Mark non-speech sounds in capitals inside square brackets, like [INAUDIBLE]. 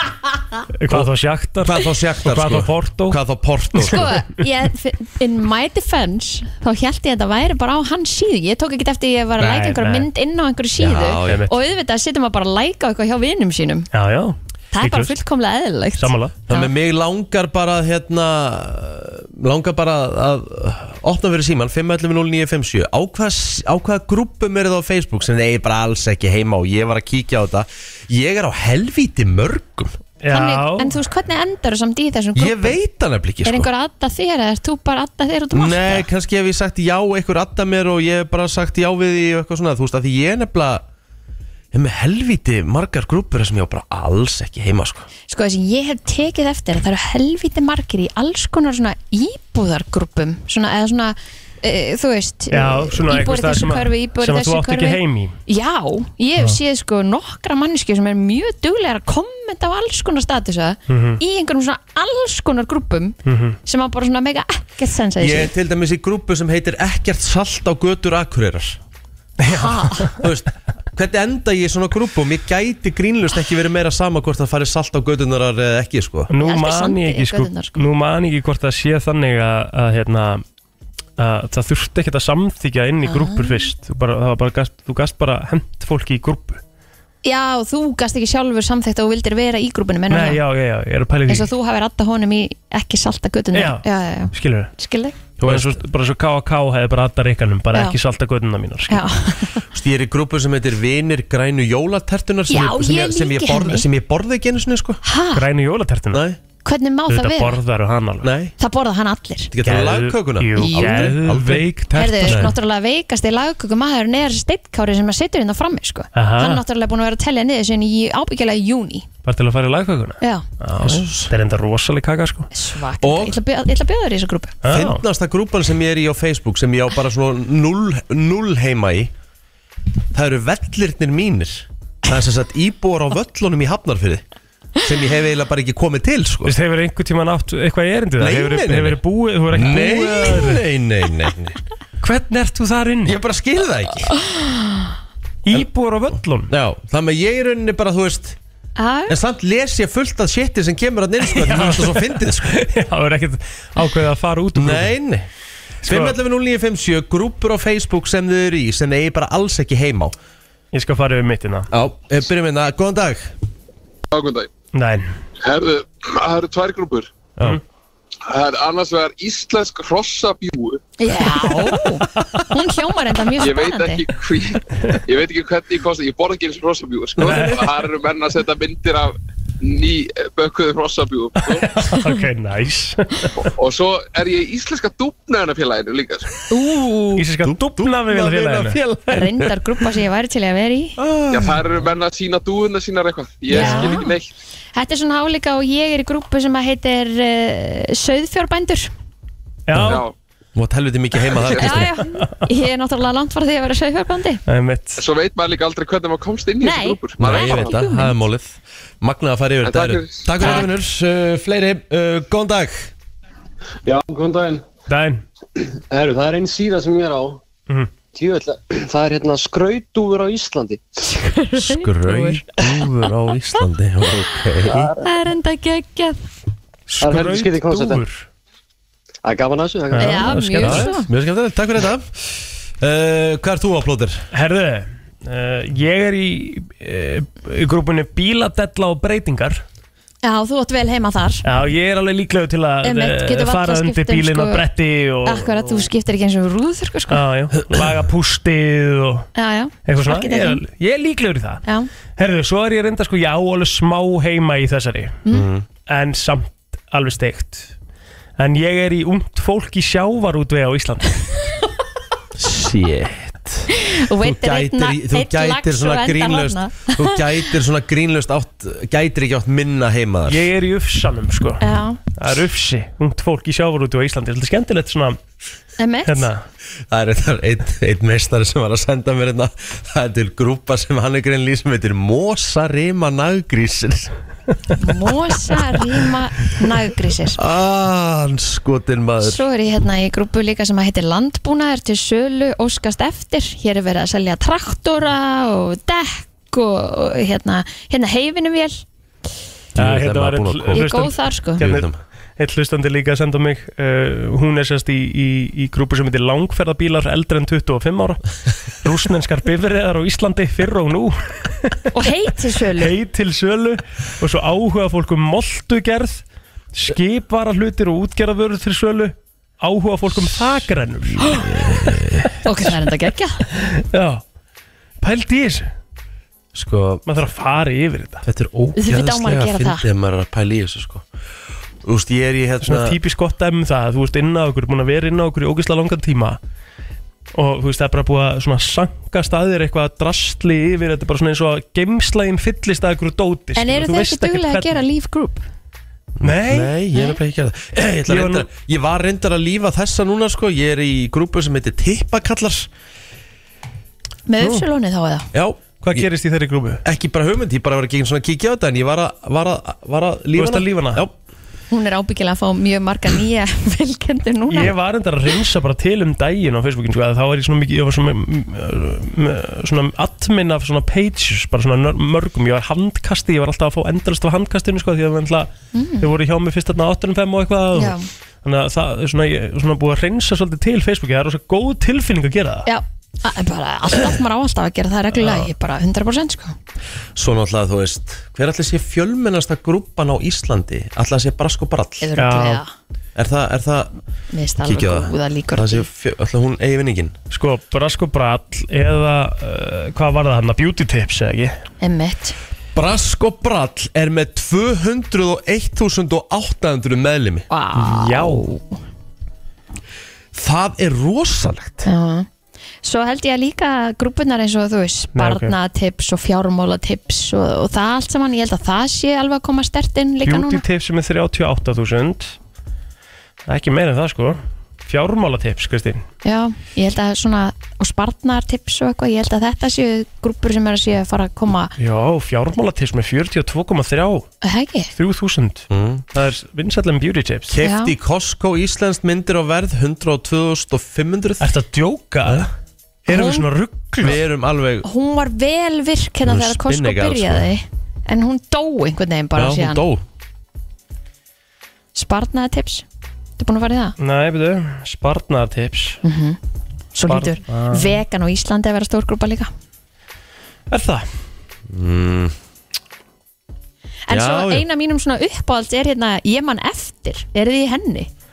Hvað þá Sjæktar? hvað þá sjaktar Og sko? hvað þá Porto? hvað þá Porto Sko, sko? ég, in my defense þá held ég að það væri bara á hans síðu ég tók ekkert eftir ég var að Nei, læka einhverja nei. mynd inn á einhverju síðu Já, einmitt. og auðvitað sittum maður bara að læka á eitthvað hjá vinum sínum Já, já það er bara Líklaust. fullkomlega eðlilegt Sammála það með mig langar bara hérna, langar bara að opna fyrir síman 511-0957 á hvað á hvaða grúpum er það á Facebook sem þið er bara alls ekki heima og ég var að kíkja á þetta ég er á helvíti mörgum Þannig, en Já, þú veist hvernig endar þú samt í þessum grúpum? Ég veit það nefnilega Er ekki sko. einhver aðda þér eða er þú bara aðda þér út um allt? Nei, kannski hef ég sagt já einhver adda mér og ég hef bara sagt já við því og eitthvað svona, þú veist, að því ég er nefnilega ég er með helviti margar grúpur sem ég á bara alls ekki heima sko. Sko þessi, ég hef tekið eftir að það eru helviti margir í alls konar svona íbúðargrúpum svona, eða svona, e, þú veist já íbúar í svona einhver stað þessu sem, að- hverfi, íbúar í sem að þessu þú átt ekki hverfi. heim í Já, ég hef séð sko nokkra manneskju sem er mjög duglegar að kommenta á alls konar statusa Mhm. í einhverjum svona alls konar grúpum sem að bara svona mega ekkert sensa Ég er til þessu dæmis í grúpu sem heitir ekkert salt á götur akureyrar Þú veist, hvernig enda ég í svona grúpum? Ég gæti grínlust ekki verið meira sama hvort það fari salt á götunar eða ekki sko. Nú Ég elska man sandi ég ekki í sko, göturnar, sko. Nú man ég ekki hvort það sé þannig að, að hérna að það þurfti ekkert að samþykja inn Ah. í grúpur fyrst þú bara, það var bara, gast, þú gast bara hent fólki í grúpu Já, þú gast ekki sjálfur samþekkt og vildir vera í grúpunum en Nei, já, já, já, ég er að pæla í eins og því þú hafir adda honum í ekki salta göttunum Já. já, já, já. Skilur það? skilði Þú Og veist, eins og bara svo K.A.K. hefði bara aðdar ykkanum, bara Já. ekki salta göduna mínar skilur. Já, Ég er í grúpu sem heitir Vinir grænu jólatertunar sem, Já, ég- sem, ég ég- sem, ég líki borð- henni. sem ég borði ekki einu sinni sko. hæ, Grænu jólatertuna Nei, hvernig má það Þetta vera? borðar og hann alveg nei Það borða hann allir Þetta getur lagkökuna Jú, Aldrei, aldrei. geðveik Herðu, tertuna náttúrulega veikast í lagkökum maður neðar steitkári sem að situr hérna frammi sko. Aha. Hann náttúrulega búin að vera að telja niður sinni í ábyggjulega júni Bara til að fara í lagkökuna Já, Það er enda rosaleg kaka sko svak Og- Ég ætla að bjóða- ég ætla að bjóða þér í þessa grúpu Já. Fyndnasta grúpan sem ég er í á Facebook sem ég á bara svona null, null heima í Það eru vellirnir mínir Það er sem sagt íbúar á völlunum í Hafnarfyrði sem ég hef eiginlega bara ekki komið til sko. Þú veist, hefur einhver tíma nátt eitthvað erindi það? Nei, Hefur nei, nei. hefur búið, þú er ekki Nei, búið nei, nei, nei, nei Hvern ert þú þar inni? Ég bara skil það ekki Íbúar á völlum [LAUGHS] Já, þannig að ég er unni bara, þú veist Já, En samt les ég fullt af shiti sem kemur að nýrst sko, Þetta er svo fyndið sko Já, það er ekkert ákveðið að fara út úr Nei, nei Sko- 5.11.0957, grúpur á Facebook sem þau eru í sem þau bara alls ekki heima á grúpunni. Ég skal fara yfir mittina Já, eh, byrjum hérna, góðan dag Ákvöndagi. Nei, [LAUGHS] Herðu, það eru tvær grúpur. Já. Mhm. Það er annars vegar íslensk hrossabjúu. já Hún hljómar enda mjög Ég veit spennandi ekki hví, ég veit ekki hvernig ég kosti, ég borð ekki eins og hrossabjúu, sko. Það eru menn að setja myndir af ný eh, bökkuðu hrossabjúu, sko. ok, næs Og svo er ég í íslenska dúbnæðanafélaginu líka, sko. Ú, Íslenska dúbna við vilja félaginu reyndar grúpa sem ég væri til í að vera í Já, það eru menn að sína dúðuna sínar eitthvað. Ég Já. skil ekki neitt. Þetta er svona álíka og ég er í grúpu sem að heitir uh, Sauðfjárbændur Já, Já. Þú mátt helviti mikið heima þar Já, já, [LAUGHS] ég er náttúrulega langt frá því að vera sauðfjárbændi það er mitt Svo veit maður líka aldrei hvernig maður komst inn í Nei. þessu grúpur. Nei, Maður ég er veit bara- það, það er mólið Magnað að fara yfir En þetta takk eru. fyrir. Eh, Takk fyrir þetta vinnur, uh, fleiri, uh, góðan dag Já, góðan daginn. Dæn, Heru, það er einn síða sem ég er á Mhm. Tjöfell, [CLEARS THROAT] það er hérna skrautúfur á Íslandi Skrautúfur á Íslandi Ok Það er enda geggjað er heldur skrítið koncept, en- Skrautdúfur Það er gaman að þessu það er gaman. Já, Já, það er mjög skemmtilegt. svo Mjög skemmtilegt, takk fyrir þetta uh, Hvað er þú á plótir? Herðu, uh, ég er í uh, grúpunni Bíladella og breytingar Já, þú átt vel heima þar Já, ég er alveg líklegur til að Einmitt, eh, getur varla fara skipt undir um, bílinn sko, að bretti og, Akkurat, þú skiptir ekki eins og rúðþurku sko Já, já, laga pústið og Já, já, eitthvað svona Arkitektin. ég, er- ég er líklegur í það já Herðu, svo er ég reynda sko, já, alveg smá heima í þessari En samt alveg steikt En ég er í ungt fólk í sjávarútvei á Íslandi Shit Þú Þú gætir, í- þú gætir svona grínlöst Þú gætir svona grínlöst átt, Gætir ekki átt minna heima þar Ég er í Ufsanum sko Já, Það er Ufsi, ungt fólk í sjávarútvei á Íslandi Svolítið skemmtilegt svona emitt hérna. Það er þetta einn ein meistari sem var að senda mér þetta Það er til grúpa sem hann er grein lýs sem heitir Mosarima Naggrísir Mosa, ríma, naggrísir Anskotin maður Svo er ég hérna í grúpu líka sem að heitir Landbúnaður til sölu óskast eftir Hér er verið að selja traktora og dekk og, og hérna, hérna heifinuvél Já, Jú, hérna það var er maður búinn einn að koma. Ég er hlustan- góð þar sko Jú, Hérna- það- einn hlustandi líka að senda á mig uh, Hún er sérst í, í, í grúpu sem heitir Langferðabílar eldri en 25 ára Rúsnenskar bifriðar á Íslandi fyrr og nú Og heitir sölu heið til sölu og svo áhuga fólk um moltugerð skipvara hlutir og útgerðavörur til sölu áhuga fólk um þakrennur Ok, það er enda geggja já pælt í þessu, Sko, maður þarf að fara yfir þetta þetta er Auðvitað á maður að ógæðslega gera það. fyndið ef maður er að pæla í þessu sko Þú veist, ég er í hérna svona típisk gott dæmi um það, þú veist inn á okkur búin að vera inn á okkur í ógisla langan tíma og þú veist það er bara búið að svona sanka staðir eitthvað drastli yfir þetta er bara svona eins og geimslægin fyllist að einhverju dóti En skilur, eru þú þeir ekki veist ekkert duglega að gera hvernig- Leaf Group? Nei, Nei, ég er nefnilega ekki að [CLEARS THROAT] það ég, ætla Ég var reyndar, ég var reyndar að lífa þessa núna sko Ég er í grúpu sem heitir Tippakallar Með uppsölunni þá eða? Já, hvað ég- gerist í þeirri grúpu? Ekki bara hugmynd, ég bara var ekki einu svona að kíkja á þetta En ég var að, var að, var að Þú lífa veist að lífa hana? Já, Hún er ábyggilega að fá mjög marga nýja [LAUGHS] fylgjendur núna Ég var endar að reynsa bara til um daginn á Facebookin sko, að þá var ég svona mikið, ég var svona, mm, mm, svona admin af svona pages, bara svona nör- mörgum, ég var handkasti, ég var alltaf að fá endalist af handkastinu sko, því að alltaf, mm. þau voru hjá mig fyrst þarna 8.5 og eitthvað Já. og, þannig að það er svona, ég, svona búið að reynsa svolítið til Facebooki, það er rosa góð tilfinning að gera það Já, a- bara alltaf maður á alltaf að gera það reglulega Ég bara 100% sko svo náttúrulega þú veist Hver ætla sé fjölmennasta grúpan á Íslandi? Ætla sé brask og brall? Eður reglulega Er það, er það, Mér finnst alveg kíkja á góða líkur á Það sé, því. fjö- ætla hún eigi vinningin Sko, Brask og Brall eða, uh, hvað var það hann, Beauty Tips eða ekki? Einmitt Brask og brall er með 201.800 meðlimi Mhm. Vá Já, Það er rosalegt Já. Svo held ég að líka grúpunar eins og þú veist Nei, ok. Barnatips og fjármálatips og, og það allt saman, ég held að það sé alveg að koma stert inn líka Beauty núna Tips sem er 38.000, Það er ekki meira en það sko, fjármála tips, Kristín. Já, ég held að svona og sparnartips og eitthvað, ég held að þetta séu grúpur sem er að séu að fara að koma Já, fjármálatips með 42,3 er það ekki? 3000 Það er vinsallum beauty tips Kefti í Costco Íslands myndir á verð 102.500 Ertu að djóka? Erum við svona rugglu? Við erum alveg Hún var vel virk hérna Hún þegar Costco spinnegal, sko. byrjaði en hún dó einhvern veginn Já, bara hún síðan dó Sparnartips, þetta er búin að fara í það Nei, betur, sparnartips Svo Sparn- lítur Ah. vegan og Íslandi að vera stórgrúpa líka Er það? En Já, já. svo eina mínum svona uppáhalds er hérna ég mann eftir, er þið í henni?